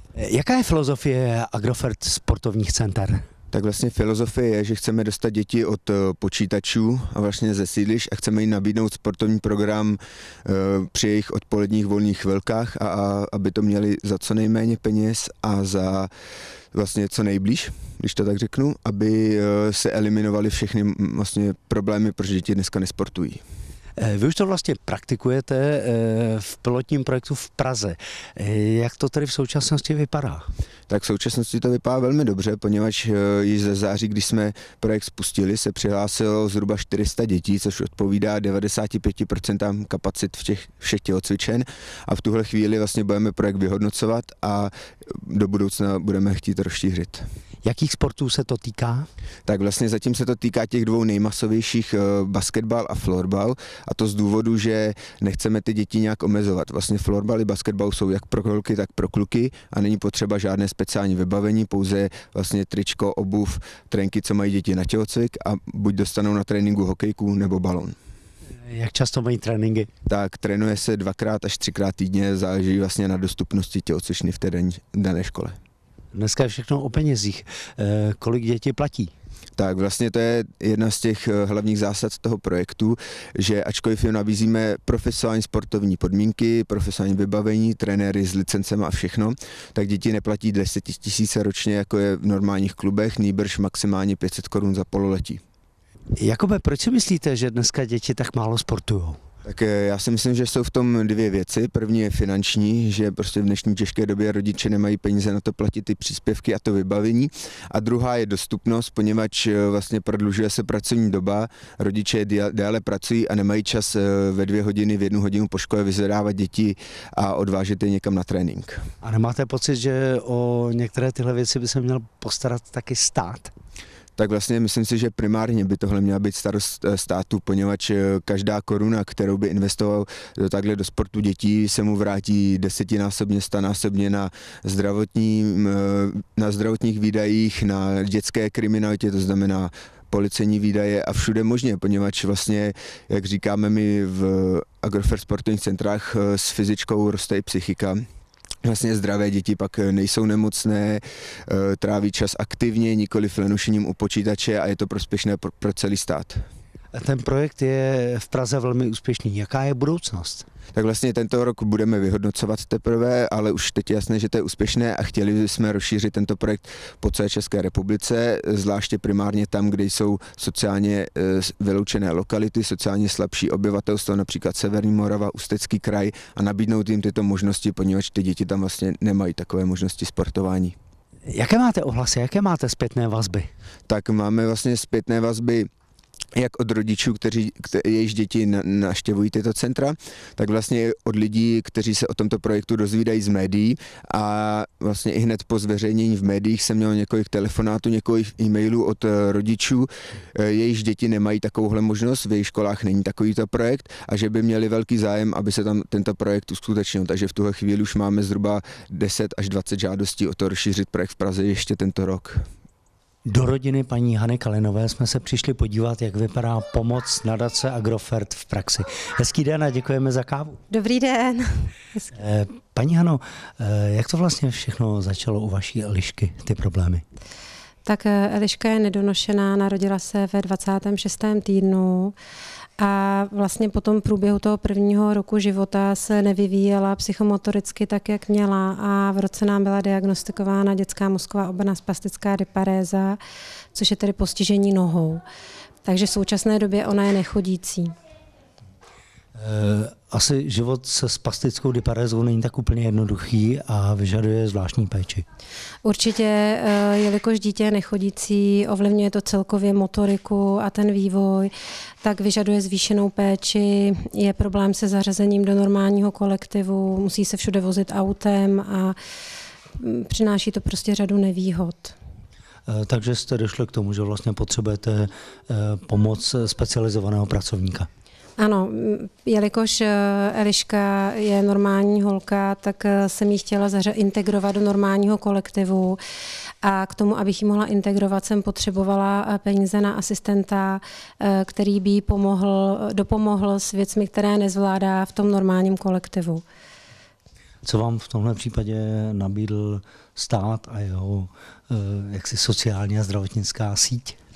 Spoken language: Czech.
Jaká je filozofie Agrofert Sportovních center? Tak vlastně filozofie je, že chceme dostat děti od eh, počítačů a vlastně ze sídliš a chceme jim nabídnout sportovní program eh, při jejich odpoledních volných chvilkách a, a aby to měli za co nejméně peněz a za vlastně co nejblíž, když to tak řeknu, aby eh, se eliminovaly všechny vlastně problémy, proč děti dneska nesportují. Eh, vy už to vlastně praktikujete eh, v pilotním projektu v Praze. Eh, jak to tedy v současnosti vypadá? Tak v současnosti to vypadá velmi dobře, poněvadž již ze září, když jsme projekt spustili, se přihlásilo zhruba 400 dětí, což odpovídá 95% kapacit v těch všech tělocvičen a v tuhle chvíli vlastně budeme projekt vyhodnocovat a do budoucna budeme chtít rozšířit. Jakých sportů se to týká? Tak vlastně zatím se to týká těch dvou nejmasovějších basketbal a florbal a to z důvodu, že nechceme ty děti nějak omezovat. Vlastně florbal i basketbal jsou jak pro holky, tak pro kluky a není potřeba žádné speciální vybavení, pouze vlastně tričko, obuv, trenky, co mají děti na tělocvik a buď dostanou na tréninku hokejku nebo balon. Jak často mají tréninky? Tak trénuje se dvakrát až třikrát týdně, záleží vlastně na dostupnosti tělocvičny v té dané škole. Dneska je všechno o penězích. Eh, kolik děti platí? Tak vlastně to je jedna z těch eh, hlavních zásad toho projektu, že ačkoliv jim nabízíme profesionální sportovní podmínky, profesionální vybavení, trenéry s licencem a všechno, tak děti neplatí 10 tisíce ročně, jako je v normálních klubech, nýbrž maximálně 500 korun za pololetí. Jakobe, proč si myslíte, že dneska děti tak málo sportují? Tak eh, já si myslím, že jsou v tom dvě věci. První je finanční, že prostě v dnešní těžké době rodiče nemají peníze na to platit ty příspěvky a to vybavení. A druhá je dostupnost, poněvadž eh, vlastně prodlužuje se pracovní doba, rodiče déle pracují a nemají čas eh, ve dvě hodiny, v jednu hodinu po škole vyzvedávat děti a odvážet je někam na trénink. A nemáte pocit, že o některé tyhle věci by se měl postarat taky stát? Tak vlastně myslím si, že primárně by tohle měla být starost eh, státu, poněvadž eh, každá koruna, kterou by investoval do takhle do sportu dětí, se mu vrátí desetinásobně, stanásobně na, zdravotní, eh, na zdravotních výdajích, na dětské kriminalitě, to znamená policejní výdaje a všude možně, poněvadž vlastně, jak říkáme my v Agrofert sportovních centrách, s fyzičkou roste i psychika Vlastně zdravé děti pak nejsou nemocné, tráví čas aktivně, nikoli lenušením u počítače a je to prospěšné pro, pro celý stát. Ten projekt je v Praze velmi úspěšný. Jaká je budoucnost? Tak vlastně tento rok budeme vyhodnocovat teprve, ale už teď je jasné, že to je úspěšné a chtěli jsme rozšířit tento projekt po celé České republice, zvláště primárně tam, kde jsou sociálně eh, vyloučené lokality, sociálně slabší obyvatelstvo, například Severní Morava, Ústecký kraj a nabídnout jim tyto možnosti, poněvadž ty děti tam vlastně nemají takové možnosti sportování. Jaké máte ohlasy, jaké máte zpětné vazby? Tak máme vlastně zpětné vazby jak od rodičů, kteří, kte, jejichž děti naštěvují tyto centra, tak vlastně od lidí, kteří se o tomto projektu dozvídají z médií a vlastně i hned po zveřejnění v médiích jsem měl několik telefonátů, několik e-mailů od eh, rodičů, eh, jejichž děti nemají takovouhle možnost, v jejich školách není takovýto projekt a že by měli velký zájem, aby se tam tento projekt uskutečnil. Takže v tuhle chvíli už máme zhruba 10 až 20 žádostí o to rozšířit projekt v Praze ještě tento rok. Do rodiny paní Hany Kalinové jsme se přišli podívat, jak vypadá pomoc nadace Agrofert v praxi. Hezký den a děkujeme za kávu. Dobrý den. Eh, paní Hano, eh, jak to vlastně všechno začalo u vaší Elišky, ty problémy? Tak eh, Eliška je nedonošená, narodila se ve 26. týdnu a vlastně po tom průběhu toho prvního roku života se nevyvíjela psychomotoricky tak, jak měla a v roce nám byla diagnostikována dětská mozková obrna spastická diparéza, což je tedy postižení nohou. Takže v současné době ona je nechodící. Eh, asi život se spastickou diparézou není tak úplně jednoduchý a vyžaduje zvláštní péči. Určitě, eh, jelikož dítě je nechodící, ovlivňuje to celkově motoriku a ten vývoj, tak vyžaduje zvýšenou péči, je problém se zařazením do normálního kolektivu, musí se všude vozit autem a mm, přináší to prostě řadu nevýhod. Eh, takže jste došli k tomu, že vlastně potřebujete pomoc specializovaného pracovníka. Ano, jelikož eh, Eliška je normální holka, tak eh, jsem ji chtěla integrovat do normálního kolektivu a k tomu, abych ji mohla integrovat, jsem potřebovala eh, peníze na asistenta, který by jí pomohl, dopomohl s věcmi, které nezvládá v tom normálním kolektivu. Co vám v tomhle případě nabídl stát a jeho jaksi sociální a zdravotnická síť?